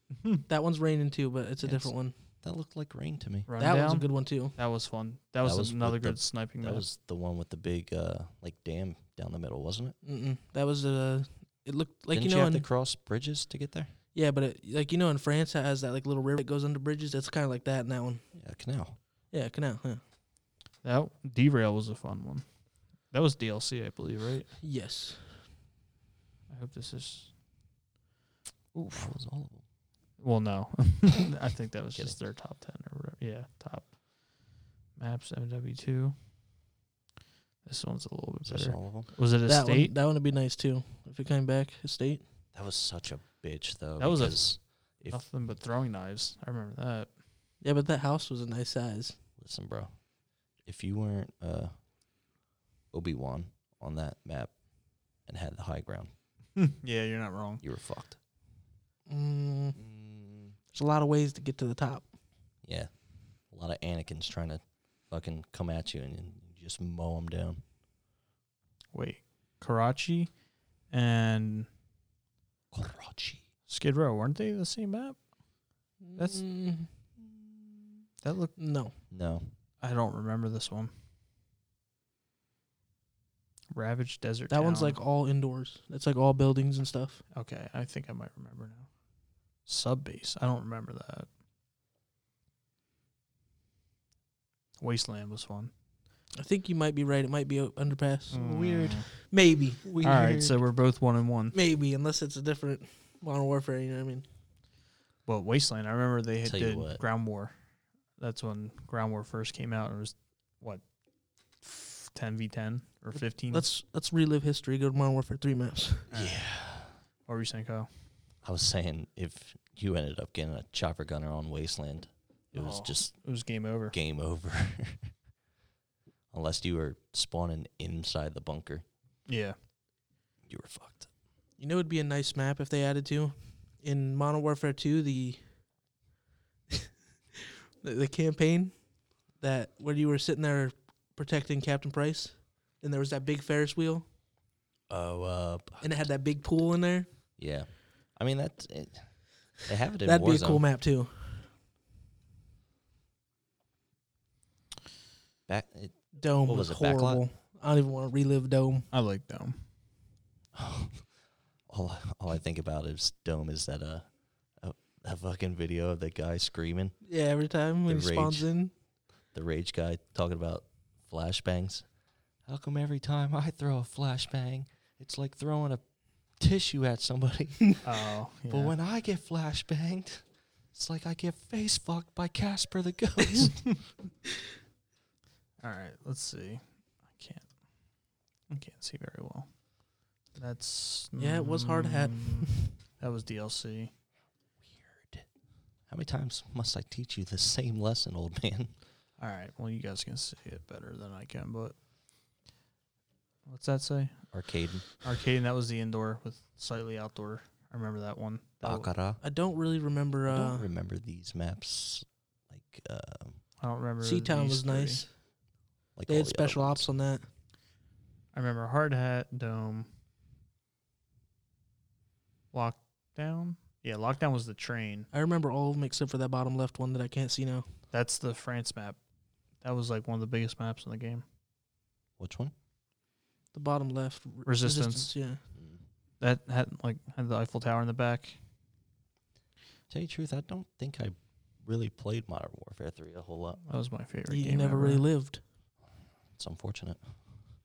That one's raining too, but it's a Yes. different one. That looked like rain to me. Rundown. That one's a good one too. That was fun. That was, That was another with the- good sniping That map. was the one with the big uh, like dam down the middle, wasn't it? Mm-mm. That was a. It looked like Didn't you know, have to in, cross bridges to get there. yeah, but it, like you know, in France, it has that like little river that goes under bridges. That's kind of like that in that one. Yeah, canal. Yeah, canal. Yeah. that derail was a fun one. That was DLC, I believe, right? Yes. I hope this is. That was all of them. Well, no, I think that was Kidding. just their top ten or whatever. Yeah, top maps MW two. This one's a little bit Is this better. all of them? Was it a that state? one. That one would be nice too if it came back. A state. That was such a bitch, though. That was a- because if Nothing but throwing knives. I remember that. Yeah, but that house was a nice size. listen, bro. If you weren't uh, Obi Wan on that map and had the high ground, yeah, you're not wrong. you were fucked. Mm, there's a lot of ways to get to the top. Yeah, a lot of Anakin's trying to fucking come at you and, and you just mow them down. Wait, Karachi and Karachi. Skid Row weren't they the same map? That's- Mm, That look. no. No, I don't remember this one. Ravaged Desert. That one's Town. like all indoors. That's like all buildings and stuff. Okay, I think I might remember now. Sub base. I don't remember that. Wasteland was fun. I think you might be right. It might be a underpass. Mm. Weird. Maybe. All right, so we're both one and one. Maybe unless it's a different Modern Warfare. You know what I mean? Well, Wasteland. I remember they had Tell you did what. Ground War. That's when Ground War first came out, and it was what ten v ten or Mm. fifteen. Let's let's relive history. Go to Modern Warfare three maps. yeah. what were you saying, Kyle? I was saying if you ended up getting a chopper gunner on Wasteland, it was Oh. just It was game over. game over. Unless you were spawning inside the bunker, Yeah, you were fucked. You know, it'd be a nice map if they added to in Modern Warfare two the the, the campaign that where you were sitting there protecting Captain Price, and there was that big Ferris wheel, Oh, uh, and it had that big pool in there. yeah. I mean that's it. They have it in That'd be a Warzone. cool map too. Back, it, Dome What was, was it, backlot? horrible. I don't even want to relive Dome. I like Dome. all, I- all I think about is Dome is that a, a, a fucking video of the guy screaming, Yeah, every time when The he spawns rage. in. the rage guy talking about flashbangs. How come every time I throw a flashbang, it's like throwing a tissue at somebody? Oh, But when I get flashbanged, it's like I get face fucked by Casper the Ghost. all right, let's see. I can't. I can't see very well. That's Yeah, it was hard hat. mm, that was DLC. Weird. How many times must I teach you the same lesson, old man? All right, well you guys can see it better than I can, but what's that say? Arcade Arcade. and That was the indoor with slightly outdoor. I remember that one. Oh, Baccarat. I don't really remember. I Uh, don't remember these maps. Like, uh, I don't remember. Sea Town these was three. nice. like They all had the other special ones. ops on that. I remember Hard Hat, Dome, Lockdown. Yeah, Lockdown was the train. I remember all of them except for that bottom left one that I can't see now. That's the France map. That was like one of the biggest maps in the game. Which one? The bottom left. r- Resistance. Yeah. That had like had the Eiffel Tower in the back. Tell you the truth, I don't think I really played Modern Warfare 3 a whole lot. That was my favorite You, you game. never ever. really lived. It's unfortunate.